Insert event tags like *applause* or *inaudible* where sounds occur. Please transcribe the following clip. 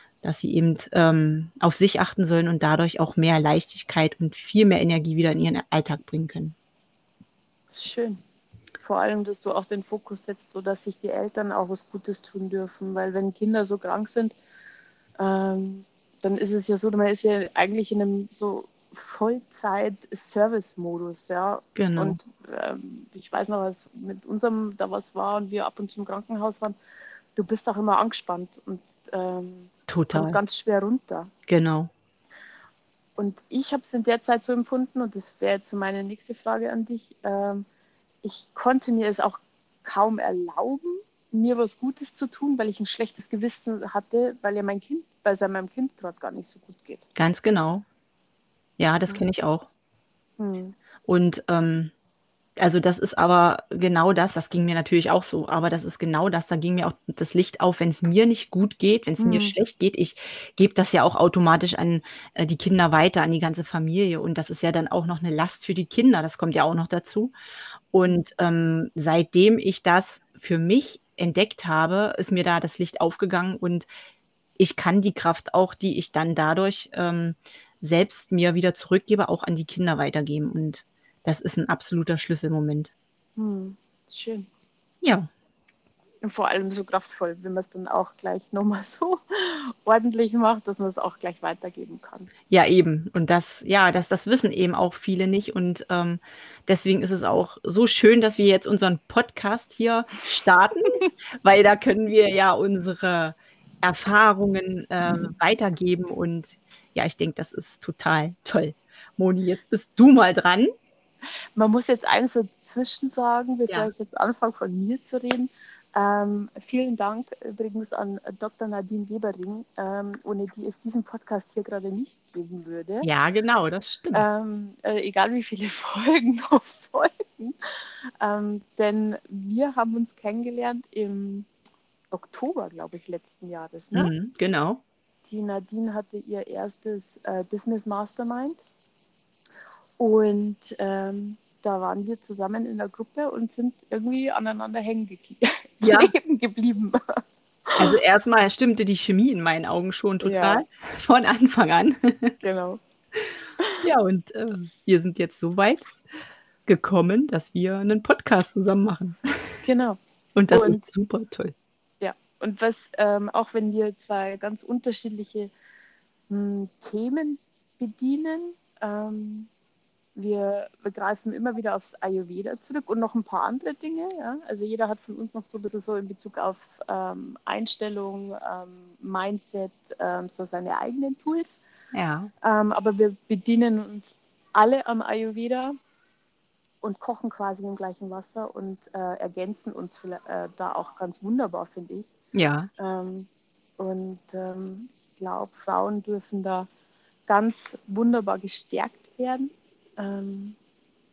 dass sie eben ähm, auf sich achten sollen und dadurch auch mehr Leichtigkeit und viel mehr Energie wieder in ihren Alltag bringen können. Schön. Vor allem, dass du auch den Fokus setzt, sodass sich die Eltern auch was Gutes tun dürfen. Weil wenn Kinder so krank sind, ähm, dann ist es ja so, man ist ja eigentlich in einem so Vollzeit-Service-Modus, ja. Genau. Und ähm, ich weiß noch, was mit unserem da was war und wir ab und zu im Krankenhaus waren, du bist auch immer angespannt und ähm, Total. ganz schwer runter. Genau. Und ich habe es in der Zeit so empfunden, und das wäre jetzt meine nächste Frage an dich, ähm, ich konnte mir es auch kaum erlauben, mir was Gutes zu tun, weil ich ein schlechtes Gewissen hatte, weil ja mein Kind, weil es meinem Kind gerade gar nicht so gut geht. Ganz genau. Ja, das kenne ich auch. Hm. Und ähm, also das ist aber genau das, das ging mir natürlich auch so, aber das ist genau das, da ging mir auch das Licht auf, wenn es mir nicht gut geht, wenn es hm. mir schlecht geht, ich gebe das ja auch automatisch an äh, die Kinder weiter, an die ganze Familie und das ist ja dann auch noch eine Last für die Kinder, das kommt ja auch noch dazu. Und ähm, seitdem ich das für mich entdeckt habe, ist mir da das Licht aufgegangen und ich kann die Kraft auch, die ich dann dadurch ähm, selbst mir wieder zurückgebe, auch an die Kinder weitergeben. Und das ist ein absoluter Schlüsselmoment. Hm, schön. Ja. Und vor allem so kraftvoll, wenn man es dann auch gleich nochmal so *laughs* ordentlich macht, dass man es auch gleich weitergeben kann. Ja, eben. Und das, ja, das, das wissen eben auch viele nicht. Und ähm, deswegen ist es auch so schön, dass wir jetzt unseren Podcast hier starten, *laughs* weil da können wir ja unsere Erfahrungen äh, weitergeben und ja, ich denke, das ist total toll. Moni, jetzt bist du mal dran. Man muss jetzt eins dazwischen sagen, bevor ja. ich jetzt anfange von mir zu reden. Ähm, vielen Dank übrigens an Dr. Nadine Webering, ähm, ohne die es diesen Podcast hier gerade nicht geben würde. Ja, genau, das stimmt. Ähm, äh, egal wie viele *laughs* Folgen noch folgen. Ähm, denn wir haben uns kennengelernt im Oktober, glaube ich, letzten Jahres. Ne? Mhm, genau die Nadine hatte ihr erstes äh, Business Mastermind. Und ähm, da waren wir zusammen in der Gruppe und sind irgendwie aneinander hängen *laughs* ja. geblieben. Also erstmal stimmte die Chemie in meinen Augen schon total ja. *laughs* von Anfang an. *laughs* Genau. Ja, und äh, wir sind jetzt so weit gekommen, dass wir einen Podcast zusammen machen. Genau. Und das und, ist super toll. Und was, ähm, auch wenn wir zwei ganz unterschiedliche mh, hm, Themen bedienen, ähm, wir, greifen immer wieder aufs Ayurveda zurück und noch ein paar andere Dinge. Ja? Also jeder hat von uns noch so ein bisschen so in Bezug auf ähm, Einstellung, ähm, Mindset, ähm, so seine eigenen Tools. Ja. Ähm, aber wir bedienen uns alle am Ayurveda und kochen quasi im gleichen Wasser und äh, ergänzen uns äh, da auch ganz wunderbar, finde ich. Ja. Ähm, und ähm, ich glaube, Frauen dürfen da ganz wunderbar gestärkt werden. Ähm,